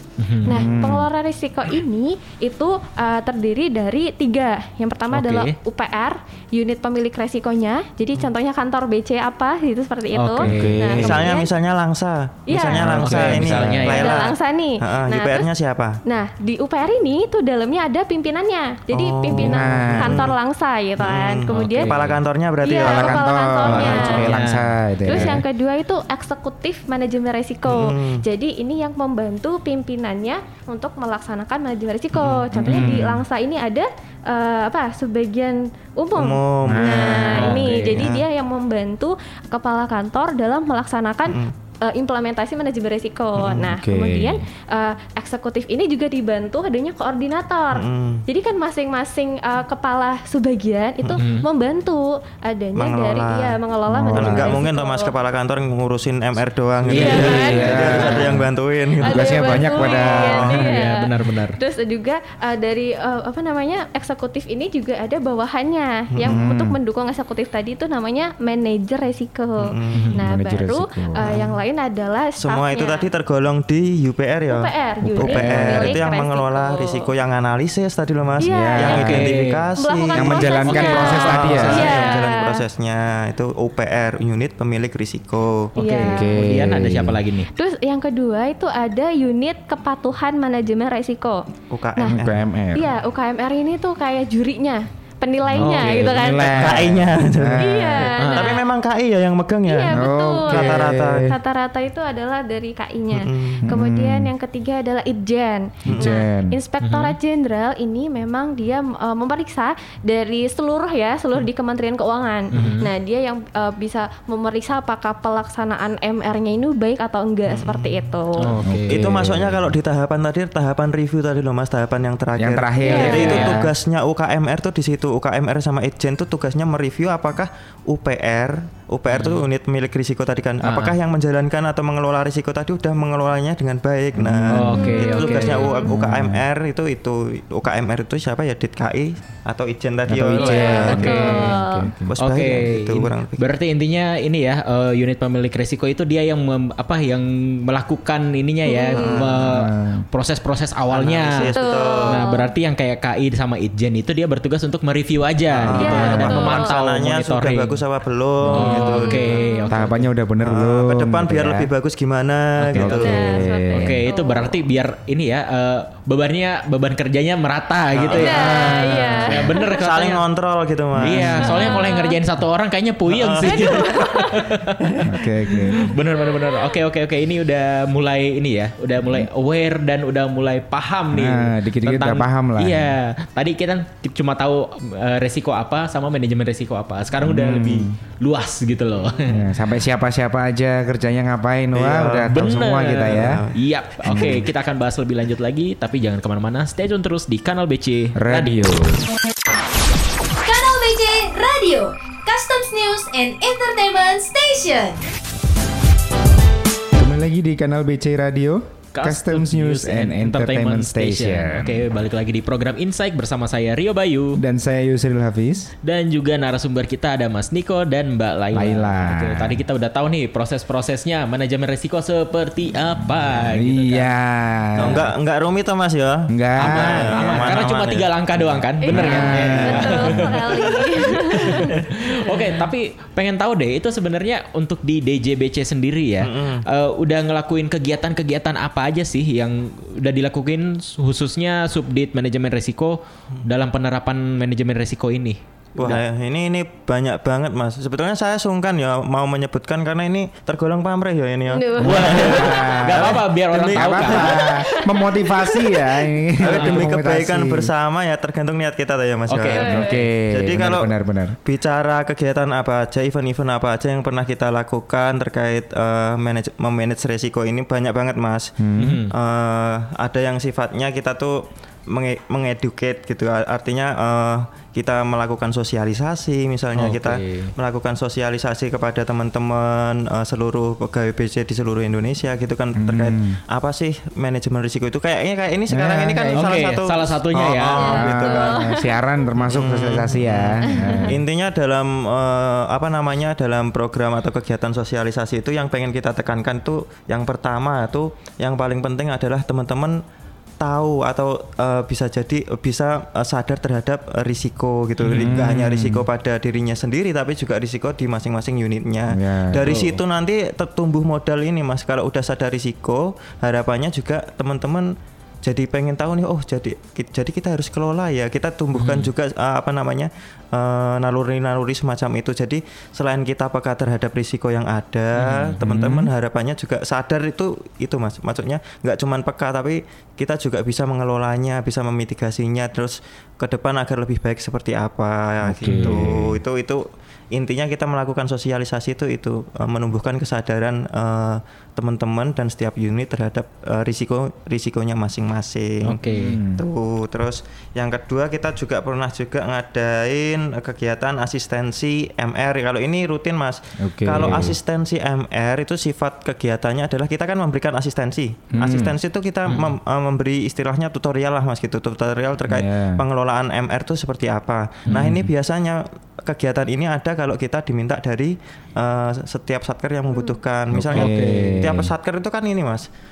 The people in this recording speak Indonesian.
Nah, pengelola risiko ini itu uh, terdiri dari tiga. Yang pertama Oke. adalah UPR, unit pemilik resikonya. Jadi contohnya kantor BC apa, itu seperti itu. Nah, misalnya kemudian- misalnya langsa Iya. misalnya langsa Oke, ini misalnya ya. Laila langsa nih. Heeh, Nah, UPR-nya siapa Nah, di UPR ini tuh dalamnya ada pimpinannya. Jadi Oh. pimpinan Nah. kantor langsa gitu kan. Kemudian kepala kantornya berarti Iya, ya kepala kantor, kantornya. Iya. langsa itu Terus ya. yang kedua itu eksekutif manajemen resiko. Jadi ini yang membantu pimpinannya untuk melaksanakan manajemen resiko. Contohnya di Langsa ini ada eh, apa? Sebagian umum. Umum. Nah, Hmm. ini Oke. jadi dia yang membantu kepala kantor dalam melaksanakan eh, implementasi manajemen risiko. nah, oke. kemudian eh, eksekutif ini juga dibantu adanya koordinator. Jadi kan masing-masing eh, kepala subbagian itu membantu adanya Mengelola. dari ya mengelola Kan manajemen nggak risiko. mungkin mas kepala kantor ngurusin MR doang gitu. Iya kan? Jadi harus ada yang bantuin gitu. Ada Tugasnya yang banyak pada- iya. Iya, benar-benar. Terus juga uh, dari uh, apa namanya eksekutif ini juga ada bawahannya yang untuk mendukung eksekutif tadi itu namanya manajer resiko. Nah Manajer baru resiko. uh, yang lain adalah Semua itu tadi tergolong di UPR ya. UPR, unit UPR pemilik itu yang mengelola risiko yang analisis tadi loh mas, Iya. yang Oke. identifikasi, Melakukan Yang menjalankan prosesnya. proses tadi ya? prosesnya, Iya. yang menjalankan prosesnya itu UPR unit pemilik risiko. Oke. Iya. Kemudian ada siapa lagi nih? Terus yang kedua itu ada unit kepatuhan manajemen resiko. UKM. UKMR. Iya UKMR ini tuh kayak jurinya, penilainya Oke, gitu kan. penilai. KI-nya. Iya. nah, Tapi memang KI ya yang megang ya. Iya betul. Rata-rata. Rata-rata itu adalah dari KI-nya. Kemudian yang ketiga adalah Itjen. Itjen. Nah, Inspektorat Jenderal ini memang dia uh, memeriksa dari seluruh ya, seluruh di Kementerian Keuangan. Nah, dia yang uh, bisa memeriksa apakah pelaksanaan MR-nya ini baik atau enggak seperti itu. Oke. Itu masuknya kalau di tahapan tadi tahapan review tadi loh Mas, tahapan yang terakhir. Yang terakhir. Jadi itu ya. tugasnya UKMR tuh di situ. UKMR sama Itjen tuh tugasnya mereview apakah UPR UPR tuh unit milik risiko tadi kan. Apakah yang menjalankan atau mengelola risiko tadi udah mengelolanya dengan baik. Nah, Oke, itu oke. tugasnya U- UKMR itu itu UKMR itu siapa ya DITKI atau Itjen tadi Atau ya. Itjen. Ya, Oke. Oke, ya, gitu in- kurang lebih. berarti intinya ini ya eh, unit pemilik risiko itu dia yang mem- apa yang melakukan ininya ya me- proses-proses awalnya. Analisis, betul. Nah, berarti yang kayak KI sama Itjen itu dia bertugas untuk mereview aja gitu Iya, dan betul. memantau Pelaksananya sudah bagus apa belum Oh, gitu. Oke, oke. Tahapannya udah bener Ah, belum? ke depan gitu biar ya? lebih bagus gimana Oke, gitu. oke. Seperti Oke, itu berarti biar ini ya eh, bebannya beban kerjanya merata gitu ya. Iya, iya. Ya bener Saling katanya. ngontrol gitu mas. Iya, soalnya kalau yang ngerjain satu orang kayaknya puyeng sih. Oke oke. bener bener bener. Oke oke oke. Ini udah mulai ini ya, udah mulai aware dan udah mulai paham nih. Nah, dikit-dikit udah paham lah. Iya. Tadi kita cuma tahu eh, resiko apa sama manajemen resiko apa. Sekarang udah Hmm. lebih luas gitu loh. Ya, sampai siapa-siapa aja kerjanya ngapain, wah Iya. udah tahu semua kita ya. Iya. Oke, kita akan bahas lebih lanjut lagi. Tapi jangan ke mana-mana. Stay tune terus di kanal BC Radio. Kanal BC Radio, Customs News and Entertainment Station. Kembali lagi di kanal BC Radio. Customs News and Entertainment Station. Oke, balik lagi di program Insight bersama saya Rio Bayu Dan saya Yusril Hafiz. dan juga narasumber kita ada Mas Niko dan Mbak Laila. Laila. Oke, tadi kita udah tahu nih proses-prosesnya manajemen risiko seperti apa gitu kan. Iya. Oh, enggak enggak rumit toh mas ya. Enggak. Aman, aman. aman, Karena cuma aman, tiga ya. langkah doang kan, bener Iya, kan? Betul sekali. Oke, tapi pengen tahu deh itu sebenarnya untuk di DJBC sendiri ya, eh, udah ngelakuin kegiatan-kegiatan apa aja sih yang udah dilakuin khususnya subdit manajemen risiko dalam penerapan manajemen risiko ini? Wah ini ini banyak banget mas. Sebetulnya saya sungkan ya mau menyebutkan karena ini tergolong pamrih ya ini ya. Gak apa-apa biar orang Demi tahu Gak kan. apa-apa. Memotivasi ya. ini. Tapi demi kebaikan bersama ya tergantung niat kita tuh ya mas. Oke, ya. Oke. Jadi benar, kalau benar benar. bicara kegiatan apa aja, event-event apa aja yang pernah kita lakukan terkait eh, manage, memanage resiko ini banyak banget mas. Hmm. Eh, ada yang sifatnya kita tuh menge- mengeducate gitu, artinya eh, kita melakukan sosialisasi, misalnya Oke. kita melakukan sosialisasi kepada teman-teman eh, seluruh pegawai BC di seluruh Indonesia gitu kan terkait apa sih manajemen risiko itu kayaknya kayak ini sekarang Nah, ini kan kayak- salah satu salah satunya ya. Oh, oh, gitu kan. Ah, siaran termasuk sosialisasi ya. Nah. Intinya dalam eh, apa namanya dalam program atau kegiatan sosialisasi itu yang pengen kita tekankan tuh yang pertama tuh yang paling penting adalah teman-teman tahu atau eh, bisa jadi bisa eh, sadar terhadap risiko gitu. Nggak hanya risiko pada dirinya sendiri tapi juga risiko di masing-masing unitnya. Ya, Dari situ nanti tertumbuh modal ini Mas. Kalau udah sadar risiko, harapannya juga teman-teman jadi pengen tahu nih oh jadi jadi kita harus kelola ya. Kita tumbuhkan juga eh, apa namanya eh, naluri-naluri semacam itu. Jadi selain kita peka terhadap risiko yang ada teman-teman harapannya juga sadar itu itu mas. Maksudnya nggak cuman peka tapi kita juga bisa mengelolanya bisa memitigasinya terus ke depan agar lebih baik seperti apa gitu. Itu itu intinya kita melakukan sosialisasi itu itu eh, menumbuhkan kesadaran eh, teman-teman dan setiap unit terhadap eh, risiko risikonya masing-masing. Oke. Tuh, terus yang kedua kita juga pernah juga ngadain kegiatan asistensi MR. Kalau ini rutin Mas. Oke. Kalau asistensi MR itu sifat kegiatannya adalah kita kan memberikan asistensi. Hmm. Asistensi itu kita mem- eh, memberi istilahnya tutorial lah Mas gitu, tutorial terkait Yeah. pengelolaan MR itu seperti apa. Nah, ini biasanya kegiatan ini ada kalau kita diminta dari eh, setiap satker yang membutuhkan. Misalnya Oke. tiap satker itu kan ini Mas.